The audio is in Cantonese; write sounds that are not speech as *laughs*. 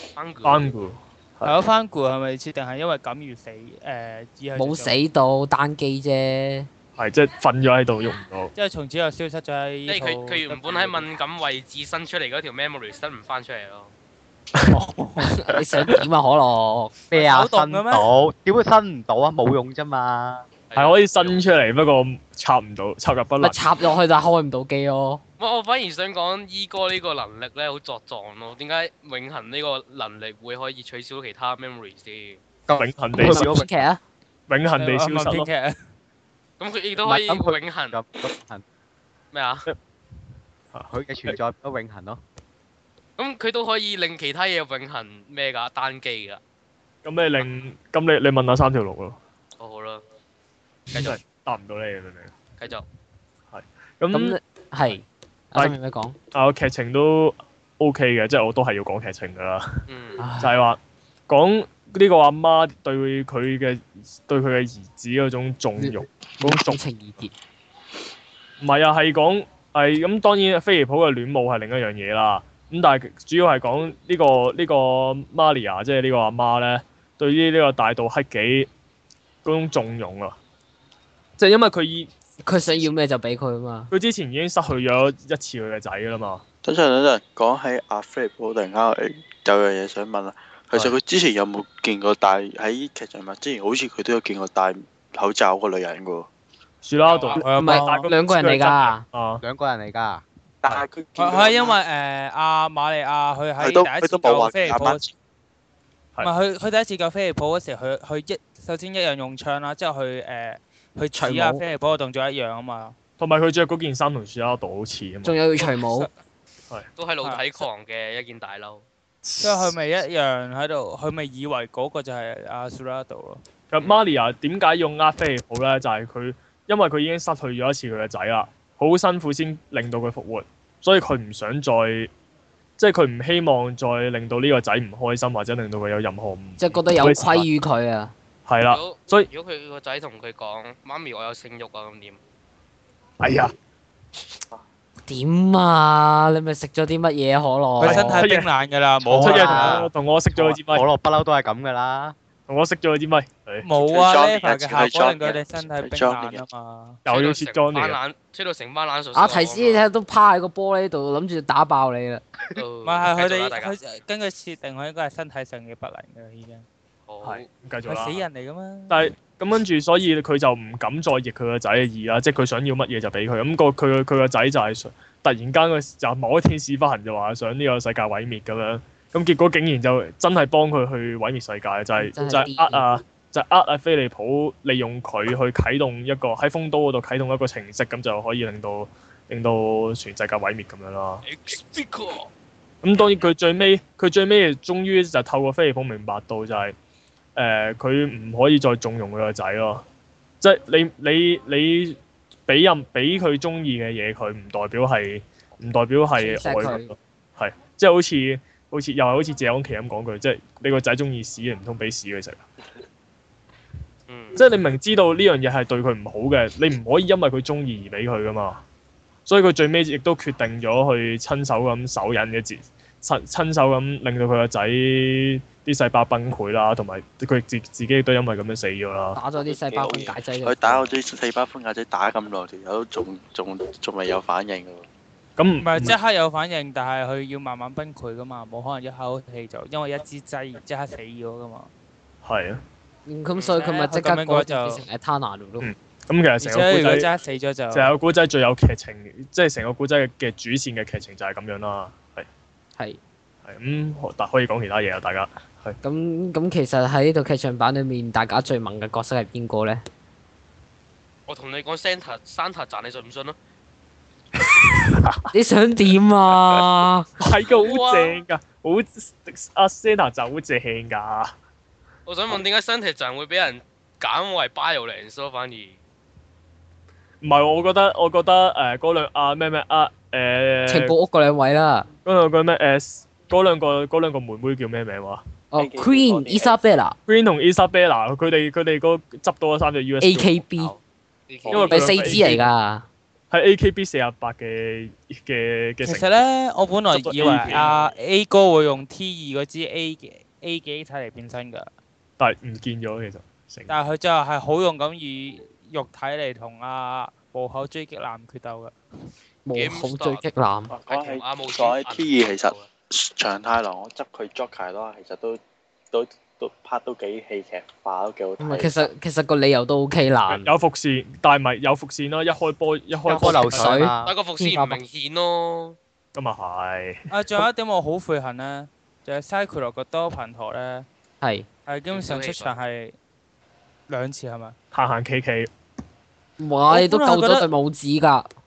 翻佢單股係咯，翻顧係咪設定係因為咁而死？誒，以後冇死到單機啫。 *laughs* 係即係瞓咗喺度用唔到，即係啊從此又消失咗即喺呢係套佢佢原本喺敏感位置伸出嚟嗰條 memory 伸唔翻出嚟咯。你想點啊？可樂咩啊？手動伸嘅咩到，點會伸唔到啊？冇用啫嘛。啊係可以伸出嚟，不過插唔到，插入不咪能。插落去但係開唔到機咯。我我反而想講依哥呢個能力咧好作狀咯，點解永恆呢個能力會可以取消其他 memory 先？永恆咪地消，佢編劇啊，永恆地消失咯。咯。咁佢亦都可以唔永係咁佢恆咁咁行，咩啊？佢嘅存在都永恆咯。咁佢都可以令其他嘢永恆咩㗎單機㗎。咁你令咁你你問下三條路咯，哦好好啦，繼續答唔到你，明唔明？繼續。咁咁係阿心有咩講？嗯但我劇情都 OK 嘅，即係我都係要講劇情㗎啦， *laughs* 嗯。就唉係話講呢個阿媽對佢嘅對佢嘅兒子嗰種縱容，嗰種感縱情意結唔係啊，係講係咁當然飛利浦嘅戀母係另一樣嘢啦，咁但係主要係講呢、個呢、個 Maria 即係呢個阿媽咧，對於呢個大道黑幾嗰種縱容啊，即係因為佢已佢想要咩就俾佢啊嘛。佢之前已經失去咗一次佢嘅仔㗎啦嘛。等陣等陣，講起阿 Philip，我突然間有樣嘢想問啦。其實佢之前有冇見過戴喺劇場版之前，好似佢都有見過戴口罩個女人嘅喎。樹啦度唔唔係哦兩個人嚟㗎。哦啊，兩個人嚟㗎。但係佢見佢佢佢啊因為誒阿瑪利亞佢喺佢都第一佢次都冇救話菲利阿普，媽唔係佢佢第一次救菲利普嗰時，佢佢一首先一樣用槍啦，之後佢誒佢指阿菲利普嘅動作一樣啊嘛，同埋佢着嗰件衫同樹啦度好似啊嘛仲。有要除 *laughs* 帽，都係老體狂嘅一件大褸。之後佢咪一樣喺度，佢咪以為嗰個就係阿 Surado 咯，其實 Maria 點解要呃菲利普咧？就係、佢因為佢已經失去咗一次佢嘅仔啦，好辛苦先令到佢復活，所以佢唔想再，即係佢唔希望再令到呢個仔唔開心，或者令到佢有任何唔即係覺得有虧於佢啊。係啦，如果所以如果佢個仔同佢講媽咪我有性慾啊咁點？哎呀，點啊？你咪食咗啲乜嘢可佢樂？身體冰冷㗎啦，冇啊好出嘢啦同我，同我熄咗佢支咪可，樂不嬲都係咁噶啦。同我熄咗佢支咪，哎唉冇啊 Johnny ，Lever 嘅效果令佢哋身體冰冷啊嘛。又要切吹到 John 成班嚟嘅，啊冷，吹到成班冷水。阿啊啊提斯，你睇下都趴喺個玻璃度，諗住打爆你啦！唔唔係係佢哋，大家佢根據設定，佢應該係身體上嘅不能㗎啦，已經好係咁繼續啦。係死人嚟㗎嘛。嗯但係咁跟住，所以佢就唔敢再逆佢個仔嘅意啦，即係佢想要乜嘢就俾佢。咁、個佢佢個仔就係想突然間佢就某一天屎忽痕就話想呢個世界毀滅咁樣，咁結果竟然就真係幫佢去毀滅世界，就係、真係就係癲呃啊就係呃啊菲利普利用佢去啟動一個喺風都嗰度啟動一個程式，咁就可以令到令到全世界毀滅咁樣啦。 Ex Pico 咁當然佢最尾佢最尾終於就透過菲利普明白到就係誒佢唔可以再縱容佢個仔咯，即係你你你俾任俾佢中意嘅嘢，佢唔代表係唔代表係愛佢咯，係即係好似好似又係好似謝安琪咁講句，即係你個仔中意屎，你唔通俾屎佢食啊？嗯，即係你明知道呢樣嘢係對佢唔好嘅，你唔可以因為佢中意而俾佢噶嘛。所以佢最尾亦都決定咗去親手咁手引嘅節，親親手咁令到佢個仔啲細胞崩潰啦，同埋佢自自己亦都因為咁樣死咗啦。打咗啲細胞分解劑佢打我佢。啲四班番架仔打咁耐，條友仲仲仲未有反應嘅咁喎。嗯唔係即刻有反應，但係佢要慢慢崩潰噶嘛，冇可能一口氣就因為一支劑而即刻死咗噶嘛。係啊，咁所以佢咪即刻咁樣嘅話改就變成 a t a n a 咯。咁而其實且成個如果古即仔，刻死咗就成個古仔最有劇情，即係成個古仔嘅嘅主線嘅劇情就係咁樣啦。係係。係咁，但可以講其他嘢啊，大 *laughs* 家。咁咁其實喺呢套劇場版裏面，大家最猛嘅角色係邊個咧？我同你講 Santa Santa 賺你信唔信咯？ *laughs* 你想點 *laughs* 啊？係嘅，好哇正㗎，好阿 Santa 就好正㗎。我想問點解 Santa 賺會俾人揀為 Biolance 咯？反而係唔係，我覺得我覺得誒嗰兩啊咩咩啊誒情報屋嗰兩位啦。嗰兩個咩誒嗰兩個嗰兩個妹妹叫咩名話哦呢幾個，Queen 我哋 Isabella ？Green 同 Isabella 佢哋佢哋嗰執到嗰三隻 US AKB 因為佢咪四支嚟㗎。係 AKB 四廿八嘅嘅嘅其成實員。咧，我本來執咗以為 A 片阿 A 哥會用 T 二嗰支 A 嘅 A 記體嚟變身㗎，但係唔見咗其實成但係佢最後係好勇咁以肉體嚟同阿無口追擊男決鬥㗎。無 Game 孔最激男。我哦係阿冇所謂 T 二其實長太郎，我執佢 Joker 咯，其實都都都拍都幾戲劇化，都幾好唔係，睇。啊其實其實個理由都 OK 難。有伏線，但係咪有伏線啦？一開波一開波波流水水啊但個嘛，伏線唔明顯咯。咁啊係啊，仲有一點我好悔恨咧，就係 Cyclo 個多頻陀咧，係係基本上出場係兩次係咪？行行企企，哇！你都救我本來咗對覺得拇指㗎。